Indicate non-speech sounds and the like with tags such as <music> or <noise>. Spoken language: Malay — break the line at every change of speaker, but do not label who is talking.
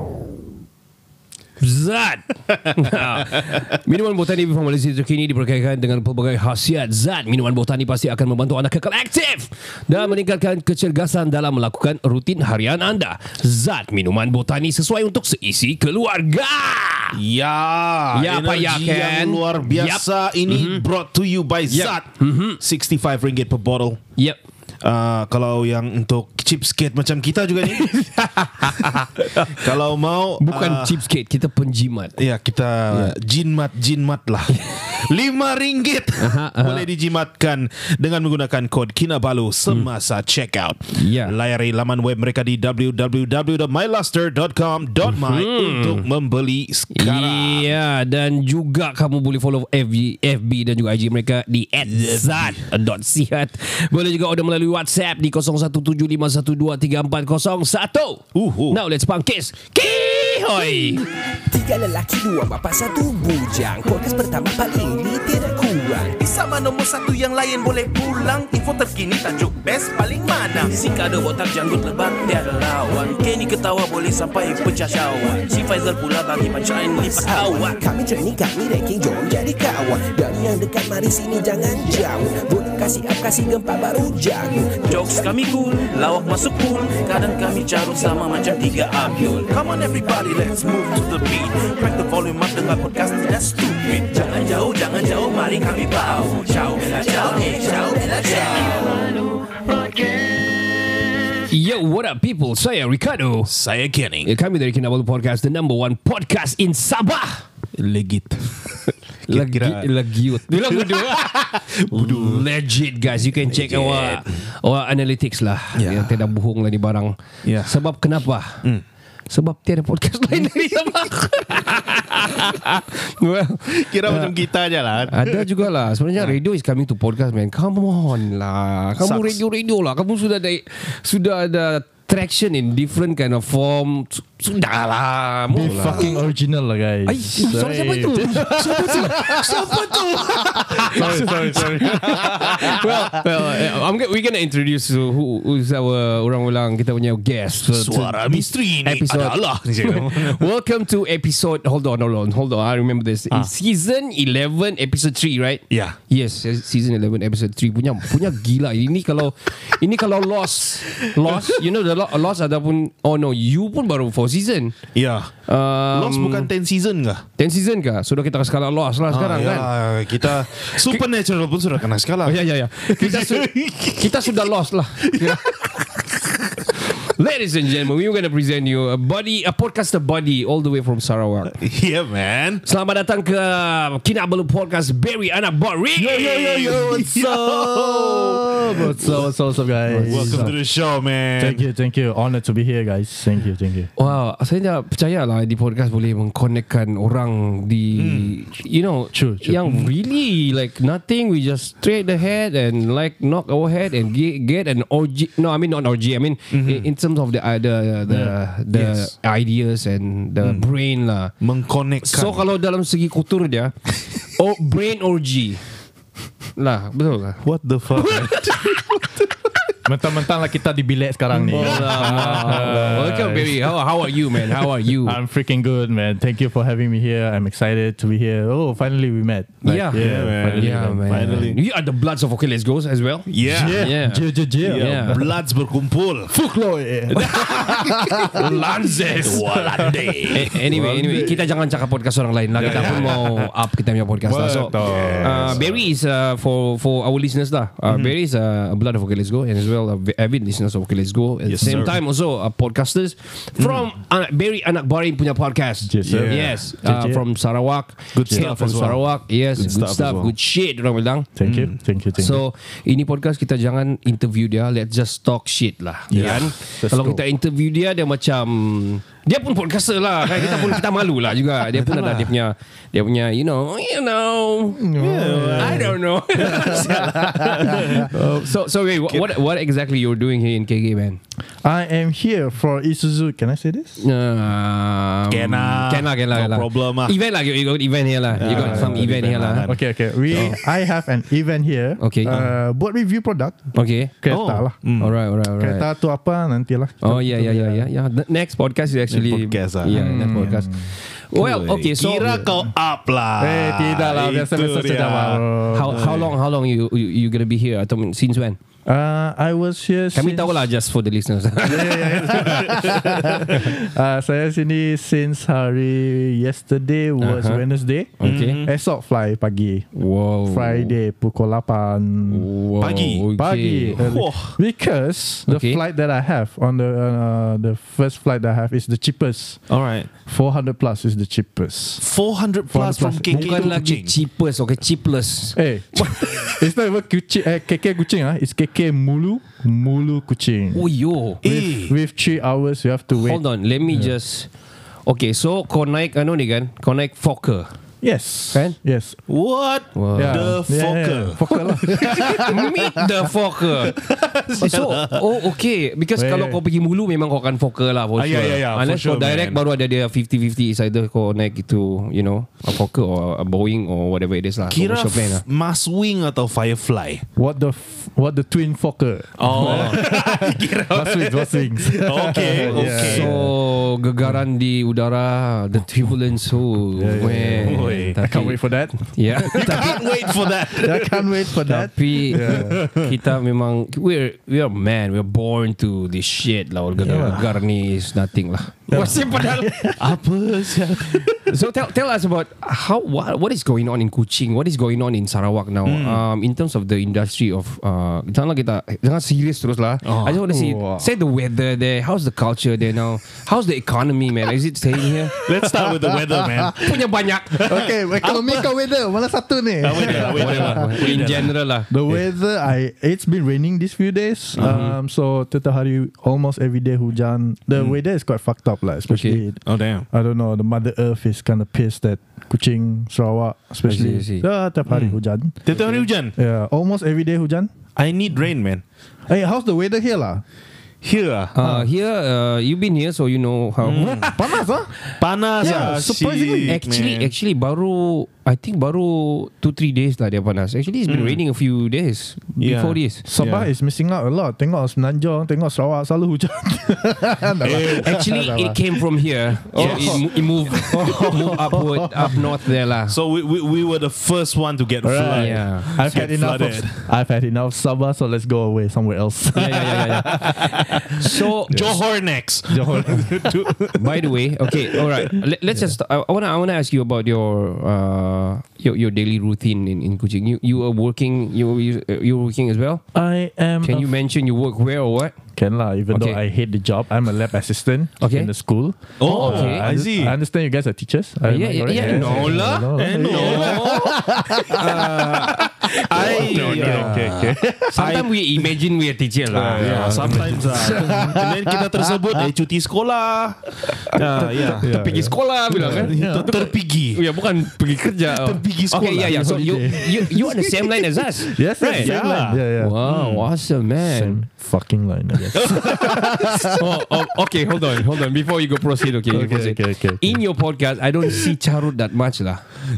Zat <laughs> Minuman botani before Malaysia terkini diperkaitkan dengan pelbagai khasiat zat Minuman botani pasti akan membantu anda kekal aktif Dan meningkatkan kecergasan dalam melakukan rutin harian anda Zat minuman botani sesuai untuk seisi keluarga
Ya,
Ya, apa ya,
energi yang
Ken? Mhm.
luar biasa ini brought to you by Zat. RM65 ringgit per bottle.
Yep
Uh, kalau yang untuk cheapskate macam kita
<laughs>
juga ni. kalau mau
Bukan
ah,
cheapskate, kita penjimat
Ya kita jinmat jinmat
<laughs>
lah. Lima ringgit boleh dijimatkan dengan menggunakan kod Kinabalu semasa checkout.
Hmm. Ya.
Layari laman web mereka di www.myluster.com.my
Hmm.
untuk membeli sekarang.
Iya dan juga kamu boleh follow FB, FB dan juga IG mereka di @zat.sihat. Boleh juga order melalui WhatsApp di 0175123401.
Uhu.
Now let's pangkis. Kihoi.
Tiga lelaki, dua bapa, satu bujang Podcast pertama paling ini tidak kurang
Sama nombor satu yang lain boleh pulang Info terkini tajuk best paling mana Si kado botak janggut lebat tiada lawan Kenny ketawa boleh sampai pecah syawak Si Faizal pula bagi pancaan lipat awak
Kami training, kami ranking, jom jadi kawan Dan yang dekat, mari sini jangan jauh Boleh kasih up, kasih gempa baru jago
Jokes kami cool, lawak masuk pool Kadang kami carut sama macam tiga abyul Come on everybody, let's move to the beat Crack the volume up dengan podcast tidak stupid Jangan jauh, jangan jauh, mari kami bau Ciao, bella ciao, eh, ciao, bella ciao
Yo, what up people? Saya Ricardo.
Saya Kenny.
Eh, Kami dari Kinabalu Podcast, the number one podcast in Sabah. <laughs>
Legit.
Lagi
Kira-kira-
lagiut.
<laughs>
Dia lagu dua. Legit guys, you can check our our analytics lah. Yeah.
Ya.
Yang tidak bohong lah ni barang.
Ya. Hmm.
Sebab kenapa? Mm. Sebab tiada podcast lain dari
<laughs>
Sabah. well,
Kira macam kita aja lah.
ada juga lah Sebenarnya
Ah.
radio is coming to podcast man Come on lah Kamu
Sucks.
radio-radio lah Kamu sudah ada Sudah ada traction in different kind of form Su- Sudah lah Be
fucking original lah guys.
Ay, suara siapa tu?
<laughs>
Siapa tu? Siapa tu?
sorry, sorry, sorry.
<laughs> well, well, eh, I'm gonna, we're gonna introduce uh, who, who's our orang-orang kita punya guest. So,
Suara misteri ini
episode.
adalah ni saya kata.
<laughs> Welcome to episode. Hold on, hold on, hold on. I remember this. It's Season 11, episode 3, right?
Ah. Yeah.
Yes, season 11, episode 3 punya punya gila. Ini kalau ini kalau loss, loss. You know the lo- loss ataupun oh no, you pun baru 4 season.
Ya.
Um,
Lost Ah, bukan 10 season kah?
10 season kah? Sudah kita skala loss lah sekarang
ya,
kan?
Kita Supernatural pun sudah kena skala.
Oh, ya, ya, ya. Kita, su-
<laughs>
kita sudah lost lah. Kira- Ladies and gentlemen, we are going to present you a body, a podcaster body all the way from Sarawak.
Yeah, Ya, man.
Selamat datang ke Kinabalu Podcast Barry Ya. Anak Boring.
Yo, yo, yo, yo.
<laughs>
What's
Yo.
up?
What's up, what's up, what's up guys?
Welcome to the show, man.
Thank you, thank you. Honored to be here guys. Thank you, thank you.
Wow, saya tak percaya lah di podcast boleh mengconnectkan orang di,
Hmm.
you know,
True, true.
yang really like nothing. We just straight ahead and like knock our head and get, get an OG. No, I mean not OG. I mean in, in terms of the uh, the the, the
Mm-hmm. Yes. Mm.
ideas and the brain lah.
Mengkonekkan.
So kalau dalam segi kultur dia,
<laughs>
oh brain OG lah betul lah.
What the fuck?
<laughs> Mentang-mentang lah kita di bilik sekarang ni.
Welcome, baby. How, how are you, man? How are <laughs> you?
I'm freaking good, man. Thank you for having me here. I'm excited to be here. Oh, finally we met.
Yeah. Yeah,
man.
finally
yeah,
we met.
man.
Finally.
You are the bloods of Okay Let's Go as well.
yeah.
Yeah.
Yeah, yeah, yeah. yeah, yeah.
Yeah.
Ya. Bloods berkumpul.
Fuck lo, <laughs> eh.
Lanzes. Walande.
Eh, Anyway, anyway, kita jangan cakap podcast orang lain lah. Kita pun mau up kita punya podcast lah. So,
Betul.
Mm-hmm.
uh, Barry is uh, for for our listeners lah. Uh, Barry is uh, a blood of Okay Let's Go and as well, uh, avid listeners of Okay Let's Go. At
Yes,
the same
sir. Mm.
time, also uh, podcasters from Anak, Barry Anak Baring punya podcast.
Yes, sir.
Yes, uh,
JJ.
from Sarawak.
Good
They are
stuff
from
as well.
Sarawak. Yes, good,
Good stuff
stuff,
as well.
good shit. Orang bilang.
Thank you, thank you, thank you.
So ini podcast kita jangan interview dia Let's just talk shit lah yeah. kan?
Let's
Kalau
go.
kita interview dia Dia macam Dia pun podcaster lah kan? Kita pun kita malu lah juga Dia pun ada dia punya Dia punya you know You know I don't know
<laughs>
Uh, So so wait wha- What what exactly you're doing here in KK man
I am here for Isuzu. Can I say this?
um,
Can lah.
Can lah can lah
No
can lah.
problem lah.
Event lah you, you got event here lah You got some event here lah
Okay, okay. We, I have an event here.
Okay.
Uh, buat review product.
Okay Oh.
Kereta lah.
Alright alright alright
Kereta tu apa nantilah.
Oh yeah, yeah, yeah, yeah, yeah. The next podcast is actually
podcast ah.
Yeah, next podcast. Well, okay, so
Kira kau up lah
Eh, tidak lah.
Itu
Biasa-biasa
dia.
saja baru.
how how long how long you you, you gonna be here? Atau since when?
Uh, I was here
Kami
since,
tahu lah just for the listeners.
uh, Saya sini since hari Yesterday was
Aha.
Wednesday
Uh-huh. Okay. Oh.
Esok fly pagi
<laughs> wow.
Friday pukul 8
Wow,
Pagi.
okay.
Pagi early.
Whoa.
Because the
Okay.
flight that I have On the uh, the first flight that I have Is the cheapest
Alright
400 plus is the cheapest
400 plus
400
from
plus.
KK
Bukan
to
lagi
Kuching.
cheapest, okay, cheapless.
Eh, <laughs> it's not even kucing, eh, KK kucing ah. It's KK mulu, mulu kucing.
Oh yo.
Eh
With three hours, you have to wait.
Hold on, let me just. Okay, so kau naik anu ni kan? Kau naik Fokker.
Yes.
Kan?
Yes.
What
Oh.
The Fokker
Fokker lah.
Meet the Fokker. so, oh okay. Because
Wait,
kalau
wait.
kau pergi mulu memang kau akan Fokker lah for
Ah,
sure.
yeah, yeah, yeah, for
Unless
sure,
kau direct
man.
baru ada dia 50-50. It's either kau naik itu, you know, a Fokker or a Boeing or whatever it is lah.
Kira
Commercial plane lah.
Mas Wing atau Firefly
What the f- what the twin Fokker? <laughs>
Oh
Last wings, last wings.
Okay Okay
So, gegaran di udara, the turbulence. Oh, yeah, man.
Oi.
I can't wait for that.
Yeah. tapi,
Can't wait for that
I can't wait for that.
tapi <laughs> kita memang we're we're man we're born to this shit lah gegar-gegar ni is nothing lah What's it padahal
Apa sial?
So tell tell us about how what what is going on in Kuching, what is going on in Sarawak now, um, in terms of the industry of uh, janganlah kita jangan serious terus lah. I just want to see
Wah.
say the weather there, how's the culture there now, how's the economy man, is it staying here?
Let's start with the weather man
Punya banyak. <laughs>
Okay, ekonomi kau weather. Mana satu ni?
Whatever. in general lah.
The weather, I it's been raining these few days. Um, so tetap hari almost every day hujan. The weather is quite fucked up lah, especially
Oh damn
I don't know. The Mother Earth is kind of pissed that Kuching, Sarawak, especially.
I see, I see.
Ah, tiap hari hujan.
Tiap-tiap hari hujan
Yeah, almost every day hujan.
I need rain man
Hey, Eh, how's the weather here lah?
Here ah.
Uh, here, uh, you've been here, so you know how.
Hmm.
<laughs>
Panas ah?
Panas
Yeah,
ah,
surprisingly.
shit,
Actually,
man.
actually baru I think baru 2 3 days lah dia panas. Actually it's been raining a few days
Hmm. Yeah.
before
<laughs>
this.
Sabah
Yeah.
is missing out a lot. Tengok Semenanjung, tengok Sarawak selalu hujan. Dah lah.
Actually, it came from
<laughs>
here. Oh. It, mo- it moved, moved upward, up north there lah.
Oh. So we, we, we were the first one to get flooded.
Yeah.
I've
Get
had enough. Of,
flooded.
I've had enough Sabah, so let's go away somewhere <laughs> else.
yeah, yeah, yeah,
<laughs>
yeah, yeah. So,
Johor next.
by the way, okay, all right. Let, let's just. I want to. I want to ask you about your uh your, your daily routine in in Kuching. You you are working. You you you're working as well.
I am.
Can you
a
mention you work where or what?
Can lah, even
Okay.
though I hate the job, I'm a lab assistant
Okay.
in the school.
Oh, okay. I
under-
see.
I understand you guys are teachers. Am I
yeah, yeah,
correct?
yeah, no lah.
no, eh, no.
I, no, no, okay, okay.
<laughs> Sometimes we imagine we are teacher lah.
Yeah, sometimes lah. And then kita tersebut eh cuti sekolah. Yeah, yeah.
Yeah, Pergi sekolah bilang kan.
Ter- Terpigi.
Ya bukan pergi kerja.
Pergi sekolah.
Okay, yeah, yeah. So you you you on the same line as us.
Yes, right.
Right.
Same
Yeah.
line. yeah, yeah.
Wow, awesome
Same
man.
fucking line. I guess.
<laughs> oh, oh, okay, hold on, hold on. Before you go proceed, okay, you
Okay,
proceed.
okay, okay, okay.
In your podcast, I don't see Charut that much lah.